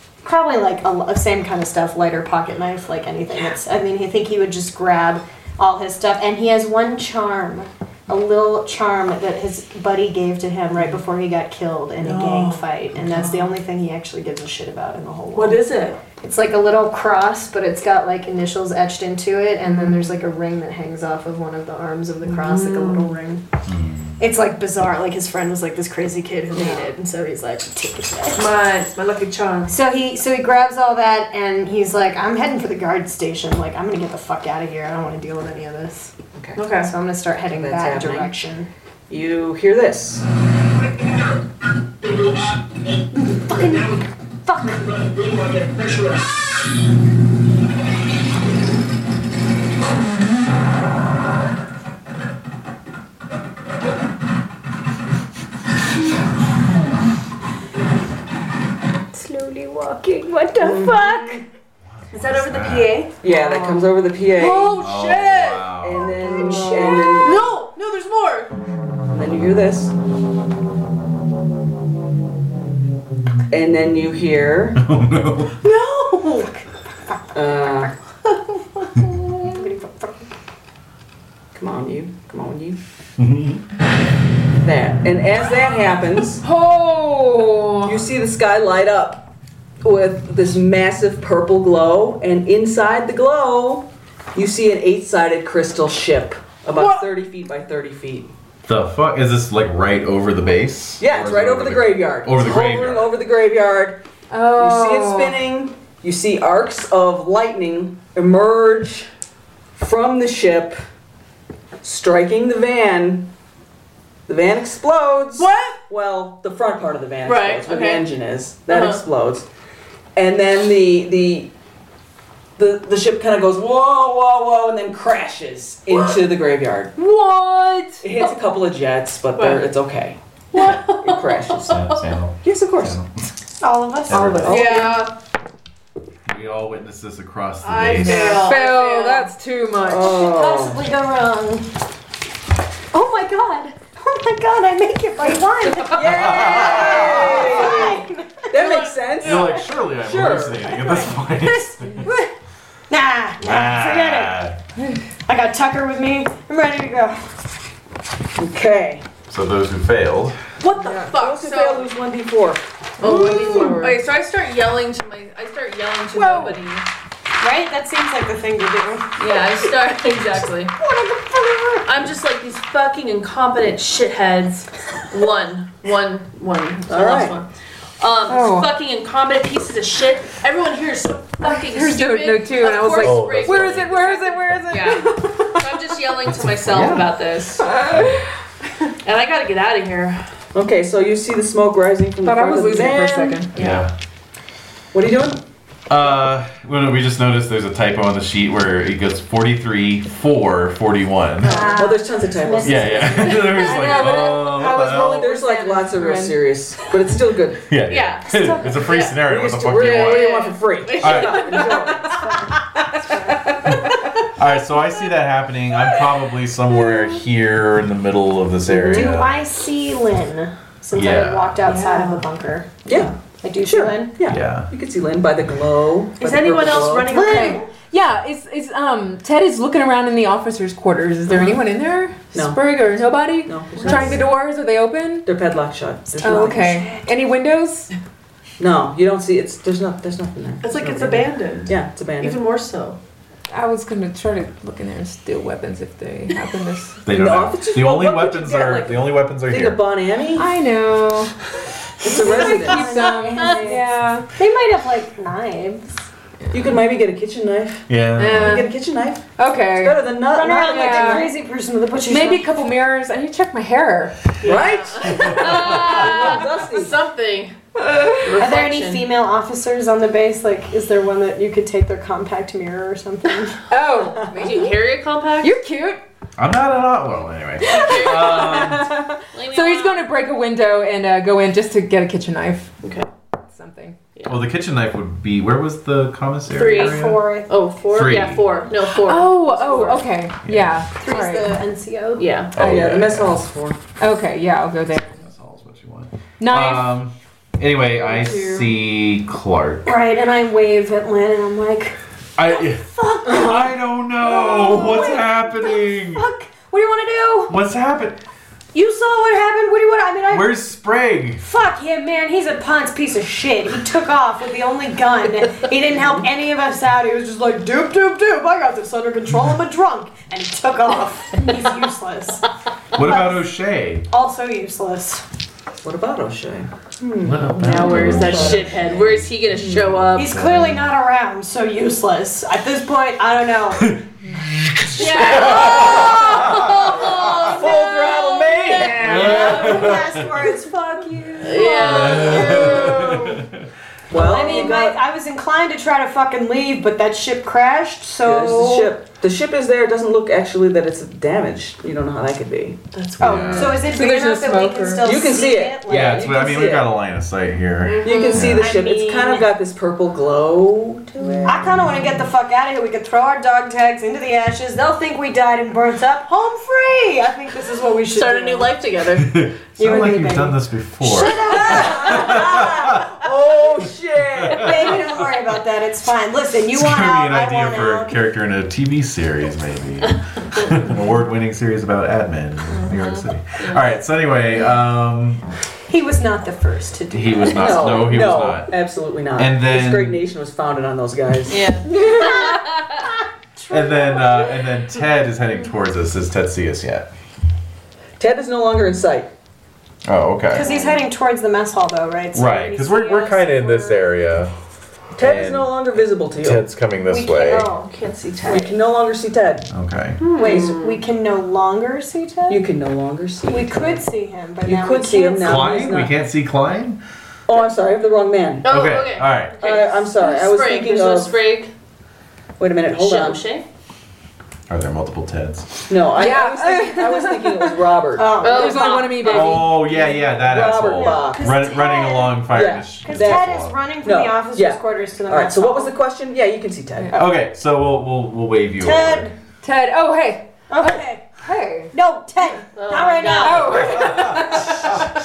probably like a, lo- same kind of stuff, lighter pocket knife, like anything. It's, I mean, I think he would just grab all his stuff, and he has one charm, a little charm that his buddy gave to him right before he got killed in a gang fight, and that's the only thing he actually gives a shit about in the whole world. What is it? It's like a little cross, but it's got like initials etched into it, and then there's like a ring that hangs off of one of the arms of the cross, like a little ring. It's like bizarre. Like his friend was like this crazy kid who made it, and so he's like, take it back. Mine. It's my lucky chance. So he so he grabs all that, and he's like, I'm heading for the guard station. Like I'm gonna get the fuck out of here. I don't want to deal with any of this. Okay. Okay. So I'm gonna start heading That's that happening. direction. You hear this. Slowly walking. What the fuck? Mm. Is that over the PA? Yeah, that comes over the PA. Oh, Oh, shit! wow. And then, and then, No, no, there's more. then you hear this. And then you hear. Oh no. No. Uh, come on, you. Come on, you. that. And as that happens, Oh. you see the sky light up with this massive purple glow, and inside the glow, you see an eight sided crystal ship about 30 feet by 30 feet. The fuck is this like right over the base? Yeah, Or it's is right it over, the, graveyard. Over the It's hovering graveyard. Over the graveyard. You Oh. see it spinning. You see arcs of lightning emerge from the ship, striking the van. The van explodes. What? Well, the front part of the van Right, explodes, where the okay. engine is. That Uh-huh. explodes. And then the the the, the ship kind of goes whoa whoa whoa and then crashes into the graveyard. What? It hits a couple of jets, but they're- What? it's okay. What? It crashes. Sa- Sam, Yes, of course. Sam. All of us. Everybody. Yeah. We all witnessed this across the I base. fail. Phil, that's too much. Oh. Possibly go wrong. Oh my god. Oh my god, I make it by one. Yay! That makes sense. You're like, surely I'm Sure. hallucinating at this point. nah, ah. I got Tucker with me. I'm ready to go. Okay. So those who failed. What the fuck? Those who fail So, oh, lose one d four. okay, so I start yelling to my, I start yelling to nobody. Right? That seems like the thing to do. Yeah, I start exactly. I'm just like these fucking incompetent shitheads. One, one, one. So I All lost right. one. Um, Oh. these fucking incompetent pieces of shit. Everyone here is so fucking Here's stupid. no- no two, Of and I was course like, it's racism. Where is it? Where is it? Where is it? Yeah. So I'm just yelling to myself about this. and I gotta get out of here. Okay, so you see the smoke rising from the Thought I front was of the losing it for a van. second. Yeah. What are you doing? Uh, well, we just noticed there's a typo on the sheet where it goes 43, 4, 41. oh, there's tons of typos. Yeah, yeah. there was like, I know, but oh, I was what the hell? rolling There's like lots of real Friend. serious, but it's still good. Yeah, Yeah, it's a free yeah. scenario. What We're the just- fuck we're- do you What do want? you want for free? All right. Enjoy. All right, so I see that happening. I'm probably somewhere here in the middle of this area. Do I see Lynn? Since I uh, Yeah. had walked outside of the bunker. Yeah, I do see sure. Lynn. Yeah. Yeah. You can see Lynn by the glow. by Is the anyone purple else glow. running okay? Lynn! Yeah, it's, it's, um, Ted is looking around in the officer's quarters. Is there anyone in there? Uh-huh. No. Sprig or nobody? No. Trying the doors? Are they open? They're padlock shut. There's Oh, nothing. okay. Any windows? No, you don't see. It's there's not. There's nothing there. It's like it's Nobody. abandoned. Yeah, it's abandoned. Even more so. I was gonna try to look in there and steal weapons if they happen to. They don't No, have. it's just- The well, only what would you weapons get, are like, the only weapons are Think here. of Bon Annie. I know. It's a residence. Keep them. Yeah. They might have like knives. You could maybe get a kitchen knife. Yeah. You Uh, get a kitchen knife. It's okay. better than not. Run around like Yeah. a crazy person with a butcher's Maybe a couple mirrors. I need to check my hair. Right? Dusty. Something. Are there any female officers on the base? Like, is there one that you could take their compact mirror or something? Oh, Did you carry a compact? you're cute. I'm not an odd well anyway. um, Leave me So he's alone. going to break a window and uh, go in just to get a kitchen knife. Okay. Something. well, the kitchen knife would be. Where was the commissary? Three. area? Four. Oh, four? Three. Yeah, four. No, four. Oh, oh, okay. Yeah. Three's All right. the NCO. Yeah. Oh, yeah, yeah. the mess hall's for. Okay, yeah, I'll go there. That's all is what you want. Knife. Um. Anyway, I Thank you. see Clark. Right, and I wave at Lynn and I'm like, I. I don't know what's happening. Look, what do you want What's happening? to do? You saw what happened. What do you want? I mean, I. Where's Sprague? Fuck him, man. He's a punt's piece of shit. He took off with the only gun. He didn't help any of us out. He was just like, doop, doop, doop. I got this under control. I'm a drunk. And he took off. He's useless. What about O'Shea? Also useless. What about O'Shea? Now where's that shithead? Where is he gonna Hmm. show up? He's clearly not around, so useless. At this point, I don't know. Oh! Full throttle man! Last words, fuck you. Well, I mean, you my, got, I was inclined to try to fucking leave, but that ship crashed, yeah, this is so. the ship. The ship is there. It doesn't look actually that it's damaged. You don't know how that could be. That's Oh, Yeah. so is it So big there's no enough that we smoke can or- still You can see it. Like, yeah, Yeah, it's, you I can mean, see we got it. a line of sight here. You can see the I ship. it's kind mean- of got this purple glow to it. I kind of want to get the fuck out of here. We could throw our dog tags into the ashes. They'll think we died and burnt up. Home free. I think this is what we should Start a do. new life together. You Sound and like me, you've baby. done this before. Oh shit! Baby, don't worry about that. It's fine. Listen, you It's want gonna out. be an I idea want for out. a character in a TV series, maybe. an award-winning series about ad men in New York City. All right. So anyway, um, He was not the first to do. he was not. No, he was not. Absolutely not. And then- this great nation was founded on those guys. yeah. And then, uh, and then Ted is heading towards us. Does Ted see us yet? Ted is no longer in sight. Oh, okay. Because he's heading towards the mess hall, though, right? So Right, he because we're, sees we're us, kind of in this we're- area. Ted is And no longer visible to you. Ted's coming We this can, way. oh, Can't see You Ted. can no longer see Ted. Okay. wait, we can no longer see Ted. Mm. You can no longer see. we Ted. could see him, but You now could we see can't him see now. No, he's Klein? We not. can't see Klein? Oh, I'm sorry. I have the wrong man. Oh, Okay, okay. all right. Uh, I'm sorry. I was Sprague. thinking There's no of- Sprague. Wait a minute. Hold on. Shellshay? Are there multiple Teds? No, I, I, Yeah. was thinking, I was thinking it was Robert. Oh, Oh, There's only Bob. one of me, baby. Oh, yeah, yeah, that Robert asshole. Bob. Run, 'Cause running Ted- along fire. Yeah, dis- because dis- Ted law. is running from No, the officer's yeah. quarters to the All right. mess So what hall. was the question? Yeah, you can see Ted. Okay, so we'll, we'll, we'll wave you Ted. over. Ted. Oh, hey. Okay. Hey. No, Ted. Oh, not right now.